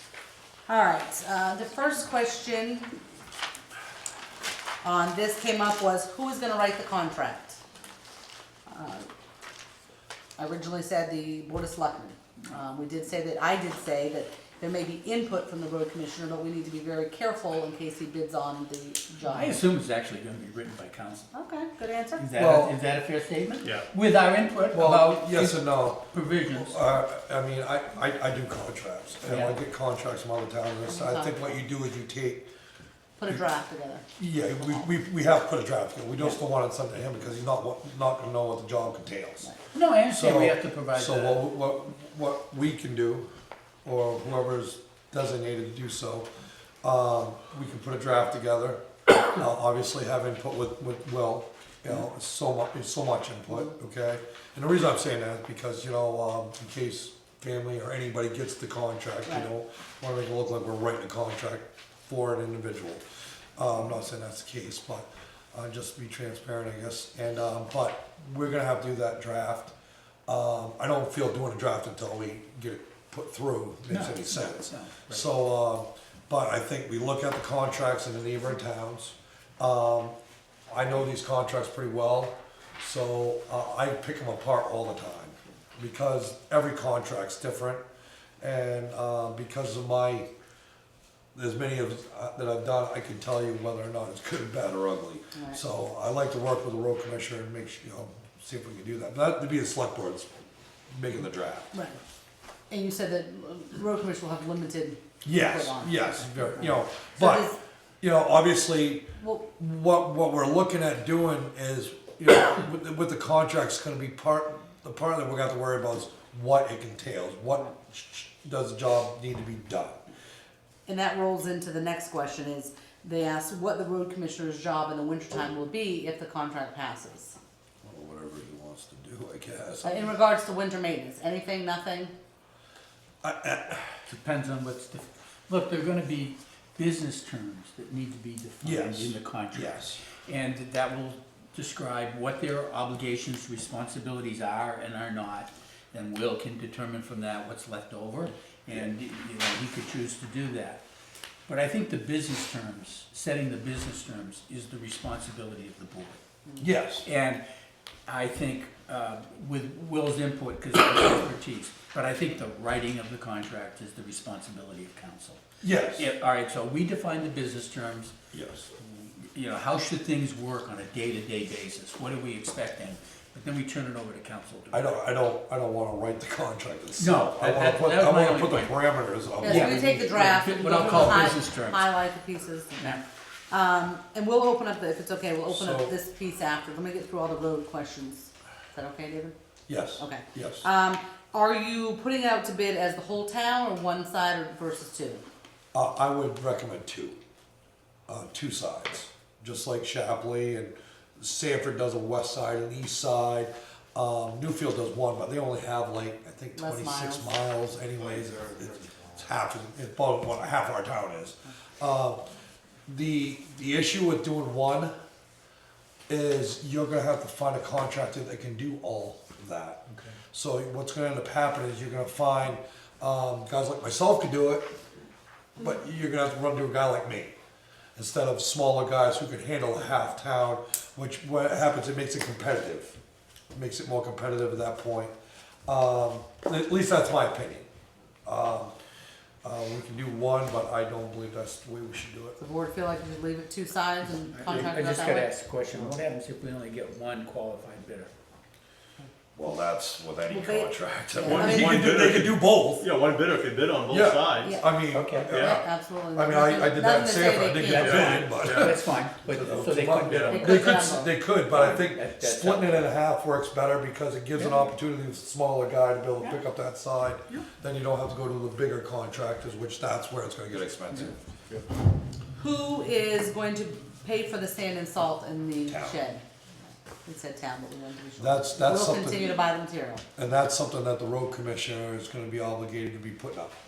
All right, uh, the first question on this came up was who is gonna write the contract? Uh, I originally said the Board of Selectmen. Uh, we did say that, I did say that there may be input from the road commissioner, but we need to be very careful in case he bids on the I job. assume it's actually gonna be written by council. Okay, good answer. Is that, Well- a- is that a fair statement? Yeah. With our input Well, about yes its and no. provisions. Uh, I mean, I, I, I do contracts, and I Yeah. get contracts from other towns, I think what you do is you take, Put a draft together. yeah, we, we, we have put a draft, together. we just don't want to send it to him because he's not, wa- not gonna know what the job entails. No, I So understand we have to provide So the, what, what, what we can do, or whoever's designated to do so, um, we can put a draft together. Now, obviously have input with, with Will, you know, it's so much, it's so much input, okay? And the reason I'm saying that is because, you know, um, in case family or anybody gets the contract, you Right. don't wanna make it look like we're writing a contract for an individual. Uh, I'm not saying that's the case, but, uh, just to be transparent, I guess, and, um, but we're gonna have to do that draft. Um, I don't feel doing a draft until we get it put through, makes No, any sense. no, right. So, um, but I think we look at the contracts in the neighboring towns. Um, I know these contracts pretty well, so uh, I pick them apart all the time because every contract's different. And uh, because of my, there's many of uh, that I've done, I can tell you whether or not it's good, bad, or ugly. Right. So I like to work with the road commissioner and make sure, you know, see if we can do that. But that'd be the select board's making the draft. Right. And you said that uh, road commissioner will have limited. Yes, input on it. yes, very, you know, So does- but, you know, obviously, Well, what, what we're looking at doing is, you know, with, the- with the contract's gonna be part, the part that we're gonna have to worry about is what it entails, what does the job need to be done? And that rolls into the next question is, they asked what the road commissioner's job in the wintertime will be if the contract passes. Or whatever he wants to do, I guess. Uh, In regards to winter maintenance, anything, nothing? depends on what's, the- look, there are gonna be business terms that need to be defined Yes. in the contract. Yes. And that will describe what their obligations, responsibilities are and are not. And Will can determine from that what's left over, and, you know, he could choose to do that. But I think the business terms, setting the business terms is the responsibility of the board. Yes, And I think uh, with Will's input, because of his expertise, but I think the writing of the contract is the responsibility of council. yes, Yeah, all right, so we define the business terms, yes. you know, how should things work on a day-to-day basis? What are we expecting? But then we turn it over to council. to- I don't, I don't, I don't wanna write the contract No, itself. I that- wanna that- put, that was I my wanna only put the point. parameters of. Yeah, so we Yeah. take the draft. Yeah, and what we I'll can call hi- business terms. Highlight the pieces. Yeah. Um, and we'll open up the, if it's okay, we'll open up So- this piece after. Let me get through all the road questions. Is that okay, David? Yes, Okay. yes. Um, are you putting out to bid as the whole town or one side or versus two? Uh, I would recommend two, uh, two sides, just like Shapley and Sanford does a west side and east side. Um, Newfield does one, but they only have like, I think Less twenty-six miles anyways, or it's- it's half, it's about what half our town is. Uh, the, the issue with doing one is you're gonna have to find a contractor that can do all of that. So what's gonna end up happening is you're gonna find, um, guys like myself could do it, but you're gonna have to run to a guy like me instead of smaller guys who can handle a half town, which what happens, it makes it competitive. It Makes it more competitive at that point. Um, at least that's my opinion. Um, uh, we can do one, but I don't believe that's the way we should do it. The board feel like you should leave it two sides and contract I it out just that gotta way? ask the question, what happens if we only get one qualified bidder? Well, that's with any Well, they- contract. yeah. One- He one can do, they bidder. can do both. Yeah, one bidder could bid on Yeah. both sides. Yeah. I mean, Okay. yeah. Yeah, Absolutely. I mean, I, I did that in Nothing to say Sanford, I they didn't can't. get a bid, but. That's fine, but, so they couldn't bid on They it. They could could, jump. they could, but I think That- that's splitting it in half works better because it gives an opportunity to the smaller guy to be able to pick up that side. Then you don't have to go to the bigger contractors, which that's where it's gonna get expensive. Who is going to pay for the sand and salt in the Town. shed? We said town, but we wanted to be sure. That's- that's We'll something- continue to buy the material. And that's something that the road commissioner is gonna be obligated to be putting up.